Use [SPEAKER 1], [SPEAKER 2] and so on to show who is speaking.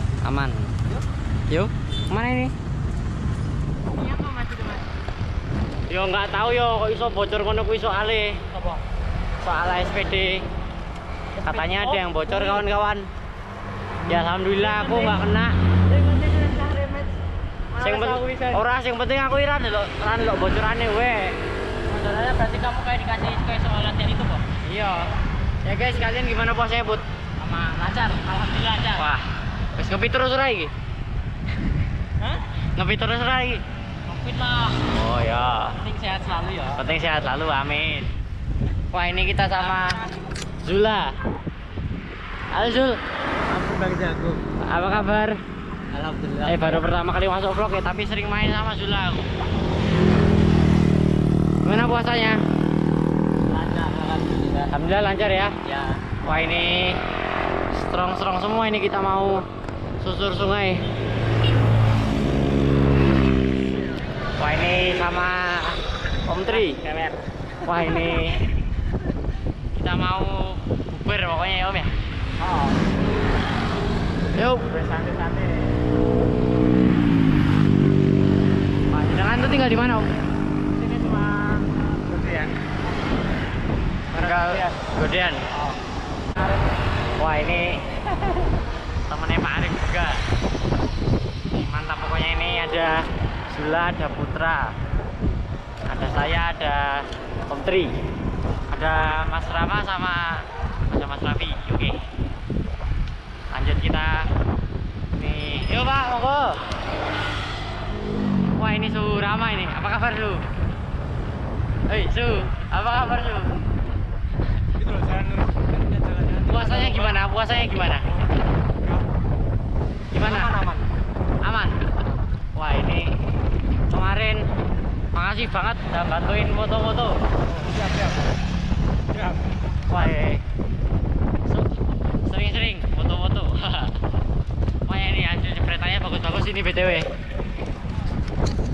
[SPEAKER 1] aman. Yuk, mana ini? Yo nggak tahu yo, kok iso bocor kono kuwi soale.
[SPEAKER 2] Apa?
[SPEAKER 1] Soal SPD. Katanya ada yang bocor kawan-kawan. Ya alhamdulillah aku nggak kena. Sing penting ora sing penting aku iran lho, ran lho bocorane we.
[SPEAKER 2] Masalahnya berarti kamu kayak dikasih kayak soal latihan itu kok.
[SPEAKER 1] Iya. Ya guys, kalian gimana puasanya, Bud?
[SPEAKER 2] Sama lancar, alhamdulillah lancar.
[SPEAKER 1] Wah, wis ngopi terus ora iki?
[SPEAKER 2] Hah?
[SPEAKER 1] Ngopi terus ora iki?
[SPEAKER 2] Covid lah.
[SPEAKER 1] Oh ya.
[SPEAKER 2] Penting sehat selalu ya.
[SPEAKER 1] Penting sehat selalu, amin. Wah, ini kita sama Zula. Halo Zul,
[SPEAKER 2] Ampun Bang Jago.
[SPEAKER 1] apa kabar?
[SPEAKER 2] Alhamdulillah.
[SPEAKER 1] Eh baru pertama kali masuk vlog ya, tapi sering main sama Zula aku. Gimana puasanya?
[SPEAKER 2] lancar, alhamdulillah.
[SPEAKER 1] Alhamdulillah lancar ya.
[SPEAKER 2] Ya.
[SPEAKER 1] Wah ini strong strong semua ini kita mau susur sungai. Wah ini sama Om Tri. Wah ini kita mau bubar pokoknya ya Om ya.
[SPEAKER 2] Oh,
[SPEAKER 1] Yuk.
[SPEAKER 2] bersantai-santai.
[SPEAKER 1] Pak Jenengan tuh tinggal di mana Om?
[SPEAKER 2] Sini cuma kemudian.
[SPEAKER 1] Tinggal Godean.
[SPEAKER 2] Oh.
[SPEAKER 1] Wah ini temennya Pak Arif juga. Mantap pokoknya ini ada Zula, ada Putra, ada saya, ada Om Tri, ada Mas Rama sama ada Mas Raffi. Lanjut kita. Nih, yuk Pak, monggo. Wah ini Su Rama ini. Apa kabar Su? Hei Su, apa kabar Su?
[SPEAKER 2] Itu loh jalan jalan-jalan.
[SPEAKER 1] Puasanya gimana? Puasanya gimana? Gimana?
[SPEAKER 2] Aman, aman.
[SPEAKER 1] Aman. Wah ini kemarin makasih banget udah bantuin foto-foto.
[SPEAKER 2] Siap, siap. Siap.
[SPEAKER 1] Wah eh. Se- sering-sering foto-foto. Wah ini hasil jepretannya bagus-bagus ini btw.